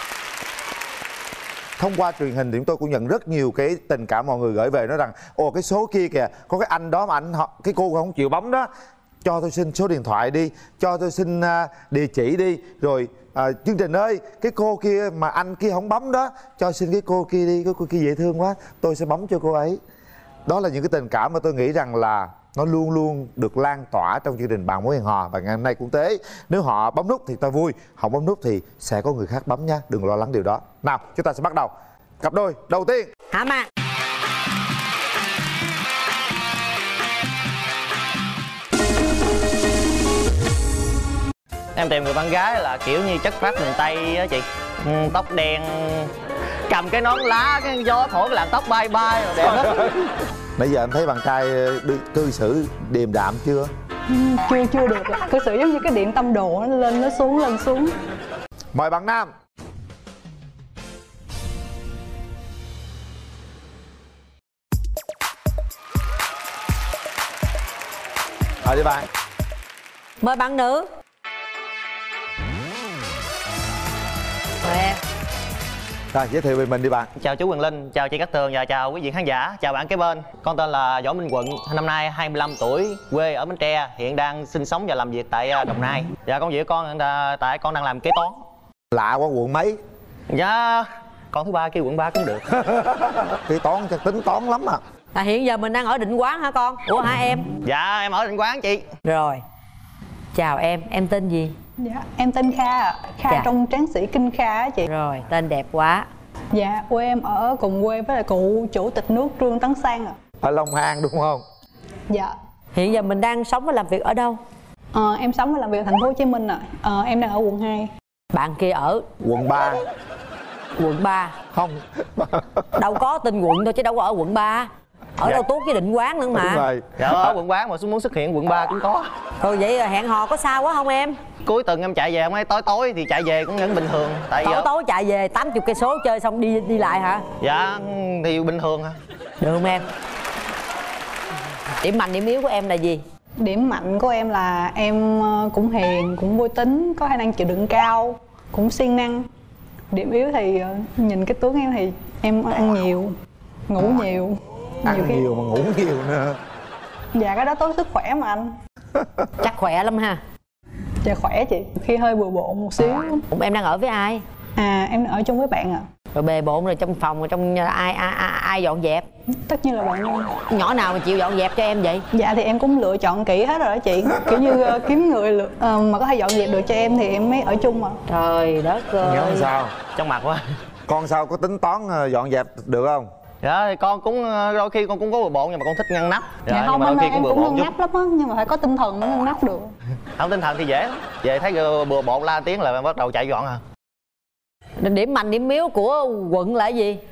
Thông qua truyền hình thì chúng tôi cũng nhận rất nhiều cái tình cảm mọi người gửi về nói rằng ồ cái số kia kìa có cái anh đó mà anh họ cái cô không chịu bấm đó. Cho tôi xin số điện thoại đi cho tôi xin à, địa chỉ đi rồi à, chương trình ơi cái cô kia mà anh kia không bấm đó cho xin cái cô kia đi cái cô kia dễ thương quá tôi sẽ bấm cho cô ấy. Đó là những cái tình cảm mà tôi nghĩ rằng là nó luôn luôn được lan tỏa trong chương trình bạn mối hẹn hò và ngày hôm nay cũng thế. Nếu họ bấm nút thì ta vui họ bấm nút thì sẽ có người khác bấm nha đừng lo lắng điều đó. Nào chúng ta sẽ bắt đầu. Cặp đôi đầu tiên. Hả mạc em tìm người bạn gái là kiểu như chất phát miền tây á chị. Ừ, tóc đen cầm cái nón lá cái gió thổi làn tóc bay bay rồi đẹp lắm nãy giờ anh thấy bạn trai đi cư xử điềm đạm chưa? Chưa chưa được cư xử giống như cái điện tâm đồ nó lên nó xuống lên xuống. Mời bạn nam. Mời đi bạn. Mời bạn nữ rồi giới thiệu về mình đi bạn. Chào chú Quyền Linh chào chị Cát Tường và chào quý vị khán giả. Chào bạn kế bên. Con tên là Võ Minh Quận năm nay 25 tuổi quê ở Bến Tre hiện đang sinh sống và làm việc tại à, Đồng Nai. Và công việc của con tại con đang làm kế toán. Lạ quá quận mấy? Dạ con thứ ba kêu quận ba cũng được. Kế toán chắc tính toán lắm à. À hiện giờ mình đang ở định quán hả con? Ủa hả em? Dạ em ở định quán chị. Rồi. Chào em. Em tên gì dạ em tên kha kha dạ. trong tráng sĩ kinh kha á chị. Rồi tên đẹp quá. Dạ quê em ở cùng quê với lại cụ chủ tịch nước trương tấn sang ạ. Ở long an đúng không? Dạ. Hiện giờ mình đang sống và làm việc ở đâu? Ờ, em sống và làm việc ở thành phố hồ chí minh ạ. Ờ, em đang ở quận 2 bạn kia ở? Quận 3 quận 3 không. Đâu có tên quận thôi chứ đâu có ở quận 3 ở dạ. đâu tốt với định quán nữa mà. Đúng rồi. Dạ ở quận quán mà muốn xuất hiện quận 3 cũng có. Thôi vậy hẹn hò có sao quá không em? Cuối tuần em chạy về mấy tối tối thì chạy về cũng vẫn bình thường tại tối giờ... tối chạy về 80 cây số chơi xong đi đi lại hả? Dạ thì bình thường hả được không em? Điểm mạnh điểm yếu của em là gì? Điểm mạnh của em là em ờ, cũng hiền cũng vui tính có khả năng chịu đựng cao cũng siêng năng. Điểm yếu thì ờ, nhìn cái tướng em thì em ăn nhiều ngủ nhiều ăn nhiều, khi... nhiều mà ngủ nhiều nữa. Dạ cái đó tốt sức khỏe mà anh. Chắc khỏe lắm ha. Dạ khỏe chị. Khi hơi bừa bộn một xíu. Ủa, em đang ở với ai? À em ở chung với bạn ạ. À. rồi bề bộn rồi trong phòng rồi trong ai ai ai, ai dọn dẹp? Tất nhiên là bạn nhỏ nào mà chịu dọn dẹp cho em vậy? Dạ thì em cũng lựa chọn kỹ hết rồi đó chị. Kiểu như uh, kiếm người lựa, uh, mà có thể dọn dẹp được cho em thì em mới ở chung mà. Trời đất ơi. nhớ sao? Trong mặt quá. Con sao có tính toán ờ, dọn dẹp được không dạ thì con cũng ờ, đôi khi con cũng có bừa bộn nhưng mà con thích ngăn nắp. Dạ, dạ không nhưng mà đôi khi cũng bừa bộn ngăn nắp lắm á nhưng mà phải có tinh thần mới ngăn nắp được. Không tinh thần thì dễ lắm. Về thấy bừa bộn la tiếng là bắt đầu chạy dọn à. Điểm mạnh điểm yếu của quận là gì?